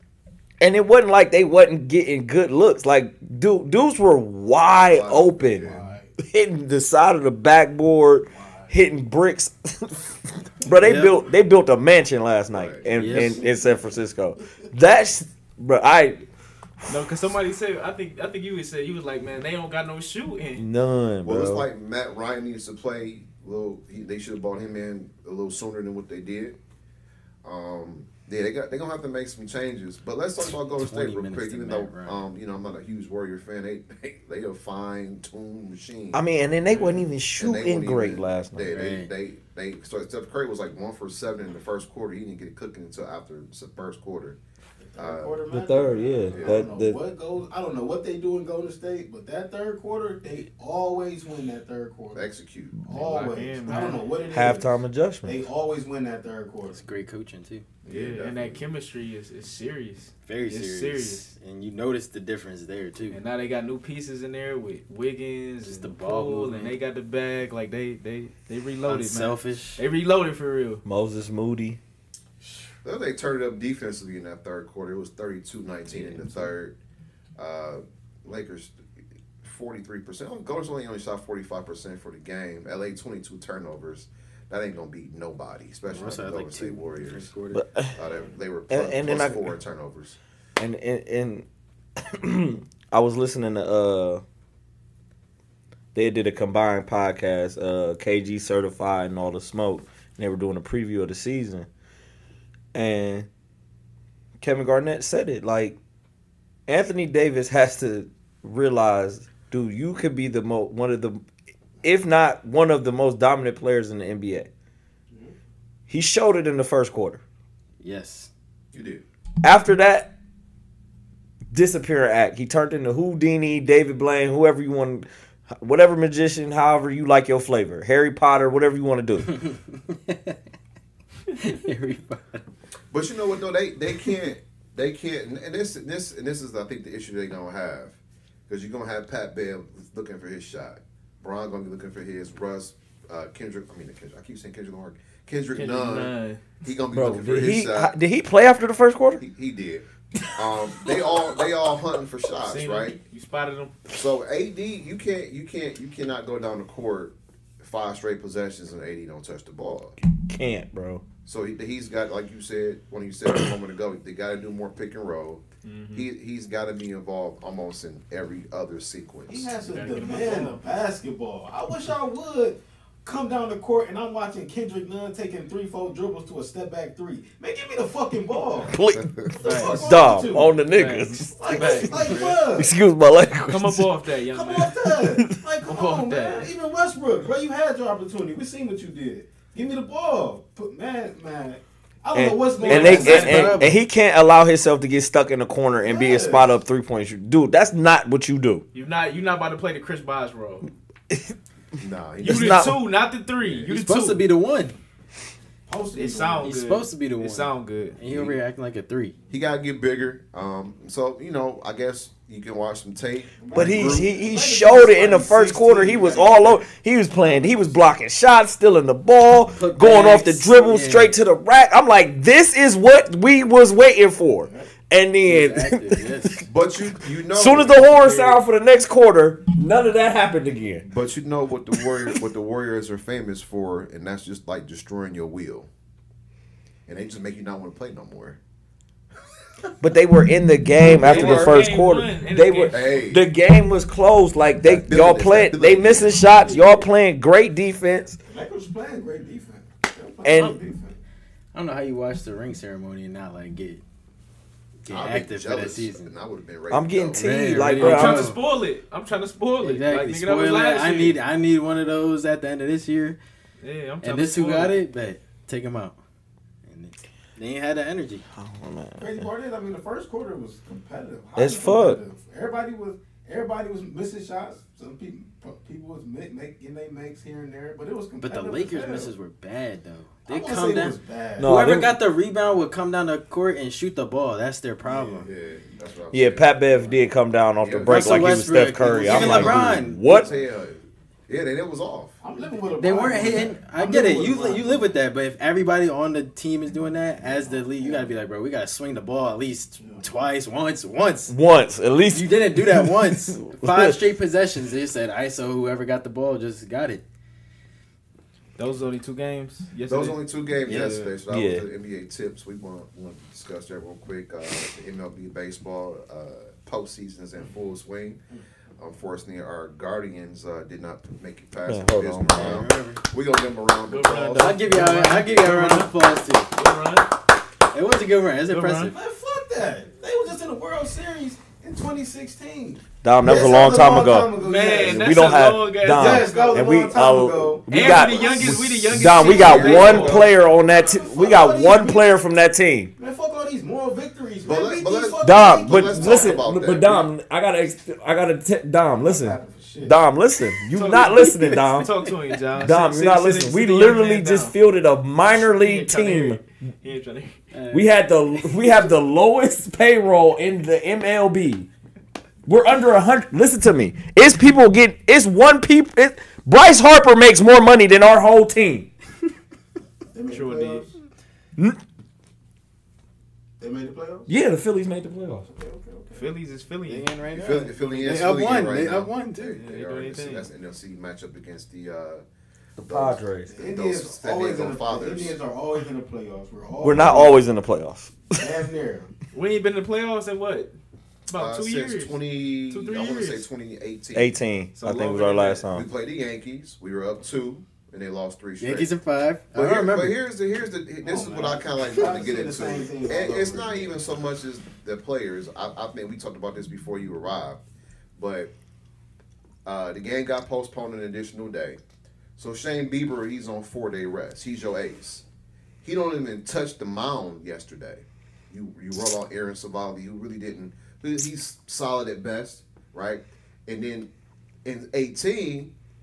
and it wasn't like they wasn't getting good looks. Like dude, dudes were wide Wide, open, yeah. hitting the side of the backboard, hitting bricks. bro, they Yep. built they built a mansion last night Right. in, Yes. in in San Francisco. That's bro. I No, because somebody said I think I think you said you was like, man, they don't got no shooting. none, bro. Well, it's like Matt Ryan needs to play a little. He, they should have bought him in a little sooner than what they did. Um, Yeah, they got they gonna have to make some changes. But let's talk about Golden 20 State real minutes quick. to Even though Matt Ryan. um, you know I'm not a huge Warrior fan, they they, they a fine tuned machine. I mean, and then they wasn't even And they shooting won't great even- last night. They, they, Right. they, they, so Steph Curry was like one for seven in the first quarter. He didn't get cooking until after the first quarter. Uh, Quarter The match. third, yeah. I That- don't know that- what goes. I don't know what they do in Golden State, but that third quarter, they always win that third quarter. Execute. Always. in, I man. don't know what it is. halftime They adjustment. always win that third quarter. It's great coaching too. Yeah, and definitely. that chemistry is, is serious. Very It's serious. serious. And you notice the difference there too. And now they got new pieces in there with Wiggins, Just and the the ball ball, movement. and they got the bag. Like they they they reloaded, man. Unselfish. They reloaded for real. Moses Moody. Then they turned it up defensively in that third quarter. It was 32-19 in the third. Uh, Lakers 43%. Oh, Golden State only shot 45% for the game. LA 22 turnovers. That ain't going to beat nobody, especially the Russell had Golden like State two Warriors. First quarter. But Uh, they, they were plus, And- and then plus I- four turnovers. and and, and I was listening to uh they did a combined podcast, uh KG certified and all the smoke, and they were doing a preview of the season. And Kevin Garnett said it like Anthony Davis has to realize, dude, you could be the mo one of the if not one of the most dominant players in the NBA. He showed it in the first quarter Yes. You did. after that disappearing act, he turned into Houdini, David Blaine, whoever you want, whatever magician, however you like your flavor, Harry Potter, whatever you want to do. Everybody. But you know what though they they can't they can't and- and this and this and this is I think the issue they gonna have because you're gonna have Pat Bev looking for his shot, Bron gonna be looking for his, Russ, uh, Kendrick. I mean Kendrick, I keep saying Kendrick Lamar, Kendrick, Kendrick Nunn. Nunn. He gonna be Bro, looking for did his he shot. did he play after the first quarter? he, he did. Um, they all they all hunting for shots, Seen him? right? You spotted him. So AD, you can't you can't you cannot go down the court five straight possessions and AD don't touch the ball. Can't, bro. So he, he's got, like you said, when you said a moment ago, they got to do more pick and roll. Mm-hmm. He he's got to be involved almost in every other He sequence. has to gotta get him demand the basketball. I wish I would come down the court and I'm watching Kendrick Nunn taking three, four dribbles to a step back three. Man, give me the fucking ball. What the fuck wrong Dog with you? on the niggas. Facts. Like, Facts. like what? Excuse my language. Come up off that, young Come man. off that. Like, come Come off on, man. that. Even Westbrook, bro, you had your opportunity. We seen what you did. Give me the ball. Put man, man. I don't know And, what's going and on. they That's and, and, terrible. and he can't allow himself to get stuck in a corner and be a Yes. spot up three point shooter. Dude, that's not what you do. You not you not about to play the Chris Bosh role. Nah, he You It's the not- two, not the three. You He's the supposed two. to be the one. Posted It sounds He's good. supposed to be the one. It sound good. And he over here acting like a three. he got to get bigger. Um, so you know, I guess you can watch some tape. But he Group. he, he showed it in the first quarter. He was all over. He was playing. He was blocking shots, stealing the ball, Put going off the backs, dribble yeah. straight to the rack. I'm like, this is what we was waiting for. And He's then, active, yes. but you you know, soon as the horn sound for the next quarter, none of that happened again. But you know what the warrior what the Warriors are famous for, and that's just like destroying your will, and they just make you not want to play no more. But they were in the game after the were. first Game quarter. one in the They game. were. Hey, The game was closed. Like they That y'all business, playing. that They business. missing shots. Y'all playing great defense. Lakers playing great defense. They're playing And- great defense. I don't know how you watch the ring ceremony and not like get get I'll be active for that jealous, season. and I would have been ready. I'm to getting go. teed. man, Like really bro, I'm trying I'm- Oh. to spoil it. I'm trying to spoil it. Exactly. Like, nigga, that was Spoiler. last I year. need I need one of those at the end of this year. Yeah, I'm trying And to this who spoil got it, bet take him out. And it- they ain't had the energy. oh, man. Crazy part is, I mean, the first quarter was competitive. It's Highly competitive. Everybody was everybody was missing shots. Some people people was make, make getting they makes here and there, but it was But the competitive. Lakers as hell. misses were bad though. I They wouldn't come say it was down. bad. No, Whoever they- got the rebound would come down the court and shoot the ball. That's their problem. Yeah, that's what I'm Yeah, saying. Pat Bev did come down off the Yeah. break Russell like he was Steph Westbrook, Curry. I'm even like, LeBron. what? Yeah, yeah, they, that was off. I'm living with a They vibe weren't with hitting. that. I I'm get living it. with You a li- vibe you with live with that, but if everybody on the team is doing that as the lead, you gotta be like, bro, we gotta swing the ball at least twice, once, once. Once, at least. You didn't do that once. Five straight possessions. They said ISO. Whoever got the ball just got it. Those only two games. Yes, Those only two games Yeah. yesterday. So that Yeah. was the NBA tips. We want, want to discuss that real quick. Uh, the MLB baseball uh, postseason is in full swing. Um, Unfortunately, our Guardians uh, did not make it past Man, the hold fifth on, round. We're going to give them a round of Good round, applause. dog. I'll give y'all. I'll give y'all a round of applause too. Good run. It was a good run. It's Good run. impressive. Man, fuck that. They was just in the World Series in 2016. Dom, that was a Yes, long that time ago. Man, yes. that- We That's don't a have Dom, long ass- Yes, that was a and we long time uh, ago. we And got we the youngest- we the youngest Dom, we team got in one baseball. player on that. T- we got one player from that team. Man, fuck all these moral victories, But man. let- Beat but these let- fucking Dom, people. but let's talk listen, about but that. Dom, I gotta, ex- I gotta, t- Dom, listen, Happened for shit. Dom, listen, you Talk- not listening, Dom. Talk to him, John. Dom, Sit- you're not sit- listening. sit- We sit the young literally man just down. fielded a minor He league ain't tryna hear team. it. He ain't tryna hear it. We had the we have the lowest payroll in the MLB. We're under a hundred. Listen to me. It's people get. It's one people. It, Bryce Harper makes more money than our whole team. They made the Sure did. playoffs. Hmm? They made the playoffs. Yeah, the Phillies made the playoffs. Okay, okay, okay. Phillies is They Philly. in right now. Philly, Philly is They up Philly one. right They now. up one too. They They are. doing It's- anything. That's NLC matchup against the uh, the Padres. The Indians Those San always Diego in the, the fathers. Indians are always in the playoffs. We're, always We're not always in the playoffs. damn near. We ain't been in the playoffs in what? About Uh, two since years. 20, Two, three I want to say years. 2018. Eighteen. So I think was longer our than last that. We time. played the Yankees. We were up two, and they lost three straight. Yankees in five. I But, don't here, remember. but here's the here's the this is Oh, what man. I kind of like want to I've get seen the same into. thing And all it's over not again. even so much as the players. I, I think we talked about this before you arrived, but uh, the game got postponed an additional day. So Shane Bieber, he's on four day rest. He's your ace. He don't even touch the mound yesterday. You you roll out Aaron Savali, who really didn't. he- He's solid at best, right? And then in 18,